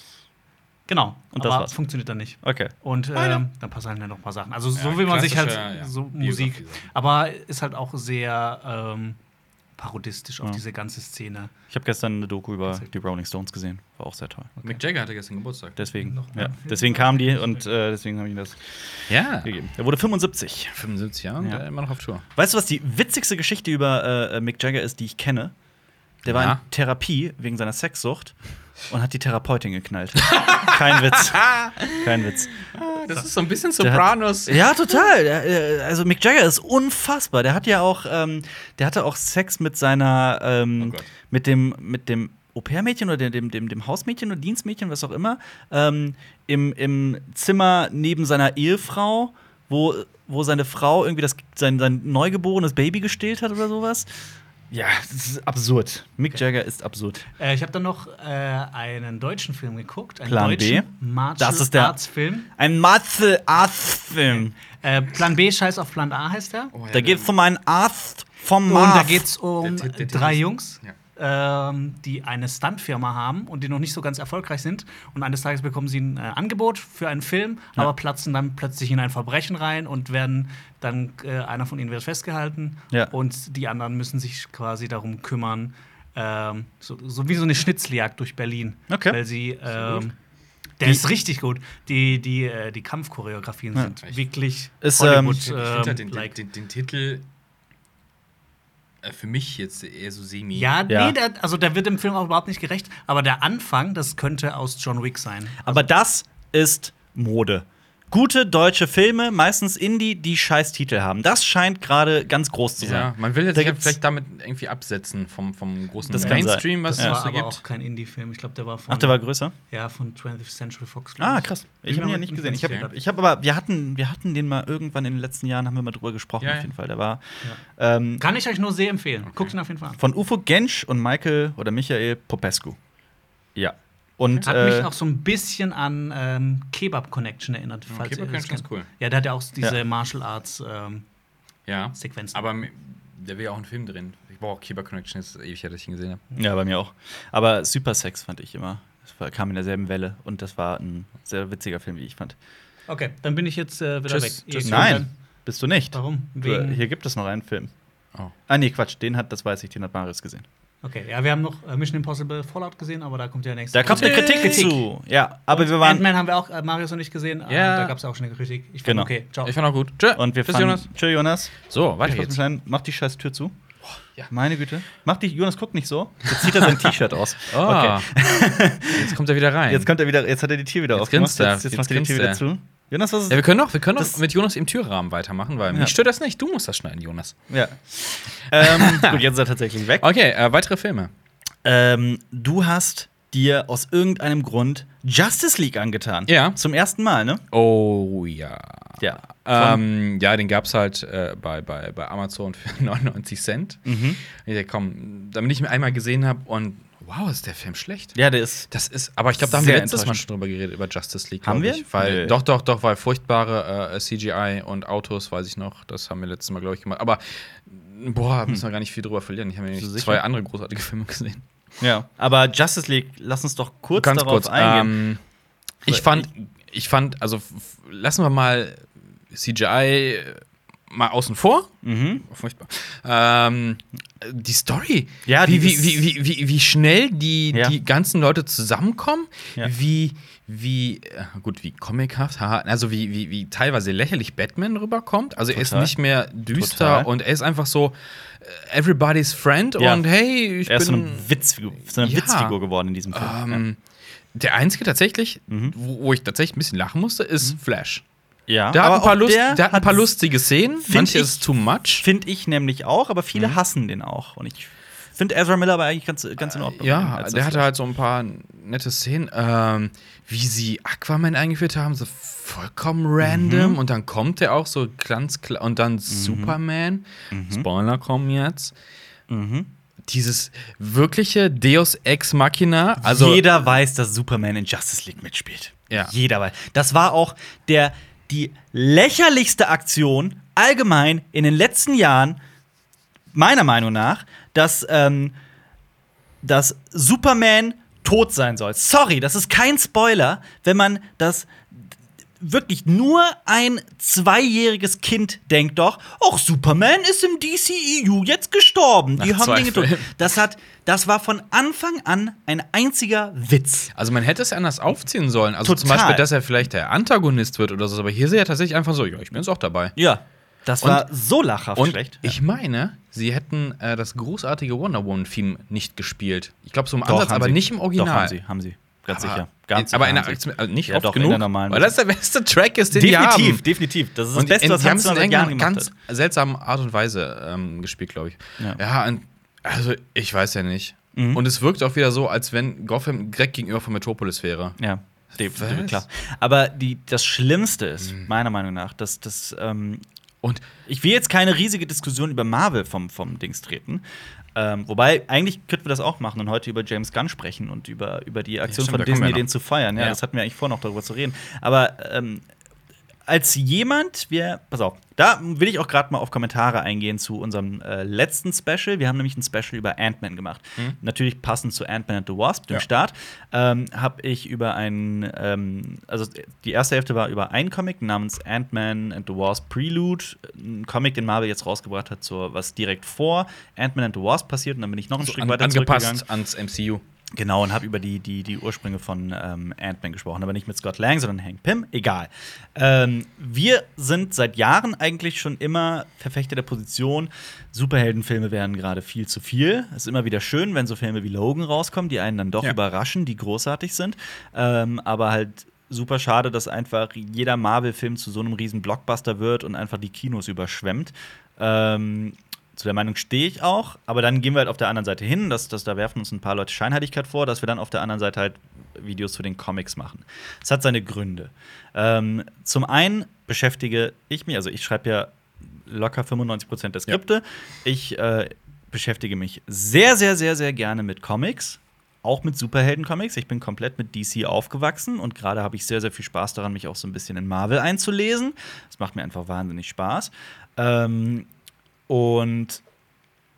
Genau. Und das aber war's. funktioniert dann nicht. Okay. Und ähm, Leider. dann passen halt noch ein paar Sachen. Also so Ja, will man sich halt klassische, ja, so Biografie Musik. so. Aber ist halt auch sehr ähm, parodistisch auf Ja. diese ganze Szene. Ich habe gestern eine Doku über die Rolling Stones gesehen. War auch sehr toll. Mick Jagger hatte gestern Geburtstag. Deswegen, Noch mal. ja. deswegen kam die und äh, deswegen habe ich ihm das Ja. gegeben. Er wurde 75. 75 Jahre und Ja. äh, immer noch auf Tour. Weißt du, was die witzigste Geschichte über äh, Mick Jagger ist, die ich kenne? Der war Na? in Therapie wegen seiner Sexsucht und hat die Therapeutin geknallt. Kein Witz. Kein Witz. Das ist so ein bisschen Der hat- Sopranos. Ja, total. Der, äh, Also Mick Jagger ist unfassbar. Der hat ja auch, ähm, der hatte auch Sex mit seiner, ähm, Oh Gott. mit dem, mit dem Au-pair-Mädchen oder dem, dem, dem Hausmädchen oder Dienstmädchen, was auch immer, ähm, im, im Zimmer neben seiner Ehefrau, wo, wo seine Frau irgendwie das, sein, sein neugeborenes Baby gestillt hat oder sowas. Ja, das ist absurd. Mick Jagger ist absurd. Äh, ich habe dann noch äh, einen deutschen Film geguckt. Einen Plan B? deutschen Martial Das ist der- Arts Film. Ein Mathe-Arzt-Film. Äh, Plan B scheiß auf Plan A heißt der. Oh, ja, Da geht's um einen Arzt vom Und da Mars. geht's um Der Tipp- der Tipp drei ist- Jungs, ähm, die eine Stuntfirma haben und die noch nicht so ganz erfolgreich sind. Und eines Tages bekommen sie ein äh, Angebot für einen Film, Ja. aber platzen dann plötzlich in ein Verbrechen rein und werden dann äh, einer von ihnen wird festgehalten. Ja. Und die anderen müssen sich quasi darum kümmern, ähm, so, so wie so eine Schnitzeljagd durch Berlin. Okay. Weil sie. ja gut. Ähm, der Die- ist richtig gut. Die, die, äh, die Kampfchoreografien Ja. sind Echt. wirklich Ist, Hollywood, Ich finde halt den, ähm, like. den, den Titel äh, für mich jetzt eher so semi. Ja, Ja. nee, der, also der wird im Film auch überhaupt nicht gerecht, aber der Anfang, das könnte aus John Wick sein. Aber das ist Mode. Gute deutsche Filme, meistens Indie, die scheiß Titel haben. Das scheint gerade ganz groß zu sein. Ja, man will jetzt Da halt gibt's- vielleicht damit irgendwie absetzen vom, vom großen Das kann sein. Mainstream, was Das es war so aber gibt. auch kein Indie-Film. Ich glaube, der war von Ach, der war größer? ja von 20th Century Fox. glaub Ah, ich. krass. Bin Ich mir habe ihn ja aber nicht gesehen. Ich ganz habe sicher. ich hab aber, wir hatten, wir hatten den mal irgendwann in den letzten Jahren, haben wir mal drüber gesprochen, Ja, auf ja. jeden Fall. Der war ähm, Kann ich euch nur sehr empfehlen. Guckt ihn auf jeden Fall an. von Ufo Gensch und Michael oder Michael Popescu. Ja. Und Hat äh, mich auch so ein bisschen an ähm, Kebab Connection erinnert. Kebab Falls ihr das Connection ist kennt. cool. Ja, der hat ja auch diese Ja. Martial Arts ähm, Ja. Sequenzen. Aber m- der will ja auch einen Film drehen. Ich brauche auch Keeper Connection, jetzt ewig, her, dass ich ihn gesehen habe. ja, bei mir auch. Aber Supersex fand ich immer. Es war- kam in derselben Welle und das war ein sehr witziger Film, wie ich fand. okay, dann bin ich jetzt äh, wieder Tschüss, weg. tschüss. Ihr könnt Nein, dann- bist du nicht. Warum? Du, äh, Wegen, Hier gibt es noch einen Film. Oh. Ah, nee, Quatsch, den hat, das weiß ich, den hat Marius gesehen. okay, ja, wir haben noch äh, Mission Impossible Fallout gesehen, aber da kommt ja nächste Da kommt eine Kritik, zu. Ja, aber wir waren. Ant-Man haben wir auch, äh, Marius und ich gesehen. äh, Ja. Da gab es auch schon eine Kritik. Ich fand, Genau. okay, ciao. Ich fand auch gut. Tschö. Und wir Tschüss, fanden. Jonas. Tschö, Jonas. So, weiter Viel Spaß mit geht's. Kleinen. Mach die scheiß Tür zu. ja. Meine Güte. Mach die, Jonas guckt nicht so. Jetzt zieht er sein T-Shirt aus. Ah. jetzt kommt er wieder rein. Jetzt kommt er wieder, jetzt hat er die Tür wieder Jetzt aufgemacht. grinst er. Jetzt, jetzt Jetzt macht er die Tür wieder grinst zu. Jonas, was ist. ja, wir können noch, wir können noch Das- mit Jonas im Türrahmen weitermachen, weil Ja. mich stört das nicht. Du musst das schneiden, Jonas. Ja. ähm, gut, jetzt ist er tatsächlich weg. Okay, äh, weitere Filme. Ähm, du hast dir aus irgendeinem Grund Justice League angetan. Ja. Zum ersten Mal, ne? Oh ja. Ja. Ähm, ja, den gab es halt äh, bei, bei, bei Amazon für 99 Cent. Mhm. Ich dachte, komm, damit ich ihn einmal gesehen habe und wow, ist der Film schlecht. Ja, der ist. Das ist, aber ich glaube, da haben Sehr wir letztes Mal enttäuschend. schon drüber geredet, über Justice League. Haben glaub wir? Ich, weil, Nee. Doch, doch, doch, weil furchtbare äh, CGI und Autos, weiß ich noch, das haben wir letztes Mal, glaube ich, gemacht. Aber boah, müssen wir gar nicht viel drüber verlieren. Ich habe nämlich Bist du sicher? zwei andere großartige Filme gesehen. Ja. Aber Justice League, lass uns doch kurz Ganz darauf kurz. eingehen. Ähm, ich fand, ich fand, also f- lassen wir mal CGI mal außen vor. Oh, Mhm. Furchtbar. Ähm, die Story. Ja, die wie, wie, ist- wie, wie, wie, wie schnell die, Ja. die ganzen Leute zusammenkommen. Ja. Wie, wie, äh, gut, wie comichaft, haha, also wie, wie, wie teilweise lächerlich Batman rüberkommt. Also er ist Total. nicht mehr düster Total. und er ist einfach so äh, everybody's friend Ja. und hey, ich Er ist so bin. eine, Witzfigur, so eine Ja. Witzfigur geworden in diesem Film. ähm, der einzige tatsächlich, wo, wo ich tatsächlich ein bisschen lachen musste, ist Flash. ja. Der hat, Mhm. aber ein paar, auch Lust, der der, hat ein paar hat- lustige Szenen. find Manche ich- ist too much. Finde ich nämlich auch, aber viele Mhm. hassen den auch. Und ich finde Ezra Miller aber eigentlich ganz, ganz in Ordnung. Ja, Als der das- hatte halt so ein paar nette Szenen, ähm, wie sie Aquaman eingeführt haben, so vollkommen Mhm. random. Und dann kommt er auch so ganz klar. Und dann Superman. Mhm. Spoiler kommen jetzt. Dieses wirkliche Deus Ex Machina. Also, Jeder weiß, dass Superman in Justice League mitspielt. Ja. Jeder weiß. Das war auch der, die lächerlichste Aktion allgemein in den letzten Jahren, meiner Meinung nach, dass, ähm, dass Superman tot sein soll. Sorry, das ist kein Spoiler, wenn man das wirklich nur ein zweijähriges Kind denkt doch, auch Superman ist im DCEU jetzt gestorben. Die Nach haben zwei Dinge getan. Filmen. Das hat das war von Anfang an ein einziger Witz. Also man hätte es anders aufziehen sollen. Also zum Total. Beispiel, dass er vielleicht der Antagonist wird oder so. Aber hier ist er ja tatsächlich einfach so, ja, ich bin jetzt auch dabei. Ja. Das Und- war so lachhaft Und schlecht. ich meine, sie hätten äh, das großartige Wonder Woman-Theme nicht gespielt. Ich glaube, so im Doch, Ansatz, haben aber sie. nicht im Original. Doch, haben sie, haben sie. Ganz aber, sicher. Ganz aber sicher in haben der, sie. also nicht Ja, oft doch, in genug, der normalen weil das der beste Track ist, den die haben. Definitiv, definitiv. Das ist das Beste, was die haben es Hansen in seit Jahren einer gemacht ganz hat. seltsamen Art und Weise ähm, gespielt, glaube ich. Ja. Mhm. Ja, und, also ich weiß ja nicht. Und es wirkt auch wieder so, als wenn Gotham direkt gegenüber von Metropolis wäre. Ja, de- Was? Hm. de- klar. Aber die, das Schlimmste ist, meiner Meinung nach, dass das. Ähm, Und ich will jetzt keine riesige Diskussion über Marvel vom, vom Dings treten. Ähm, wobei, eigentlich könnten wir das auch machen und heute über James Gunn sprechen und über, über die Aktion stimmt, von da kommen wir Disney, noch. den zu feiern. Ja, Ja. das hatten wir eigentlich vor, noch darüber zu reden. Aber ähm, als jemand, wir, pass auf, da will ich auch gerade mal auf Kommentare eingehen zu unserem äh, letzten Special. Wir haben nämlich ein Special über Ant-Man gemacht. Natürlich passend zu Ant-Man and the Wasp, dem Mhm. Ja. Start, ähm, habe ich über einen, ähm, also die erste Hälfte war über einen Comic namens Ant-Man and the Wasp Prelude, ein Comic, den Marvel jetzt rausgebracht hat, zur, was direkt vor Ant-Man and the Wasp passiert. Und dann bin ich noch ein so Stück an, weiter zurückgegangen. angepasst ans MCU. Genau, und habe über die, die, die Ursprünge von ähm, Ant-Man gesprochen, aber nicht mit Scott Lang, sondern Hank Pym, egal. Ähm, wir sind seit Jahren eigentlich schon immer Verfechter der Position, Superheldenfilme werden gerade viel zu viel. Es ist immer wieder schön, wenn so Filme wie Logan rauskommen, die einen dann doch Ja. überraschen, die großartig sind, ähm, aber halt super schade, dass einfach jeder Marvel-Film zu so einem riesen Blockbuster wird und einfach die Kinos überschwemmt. Ähm, zu der Meinung stehe ich auch, aber dann gehen wir halt auf der anderen Seite hin, dass, dass da werfen uns ein paar Leute Scheinheiligkeit vor, dass wir dann auf der anderen Seite halt Videos zu den Comics machen. Es hat seine Gründe. Ähm, zum einen beschäftige ich mich, also ich schreibe ja locker 95% der Skripte. Ich äh, beschäftige mich sehr, sehr, sehr, sehr gerne mit Comics. Auch mit Superhelden-Comics. Ich bin komplett mit DC aufgewachsen und gerade habe ich sehr, sehr viel Spaß daran, mich auch so ein bisschen in Marvel einzulesen. Das macht mir einfach wahnsinnig Spaß. Ähm, und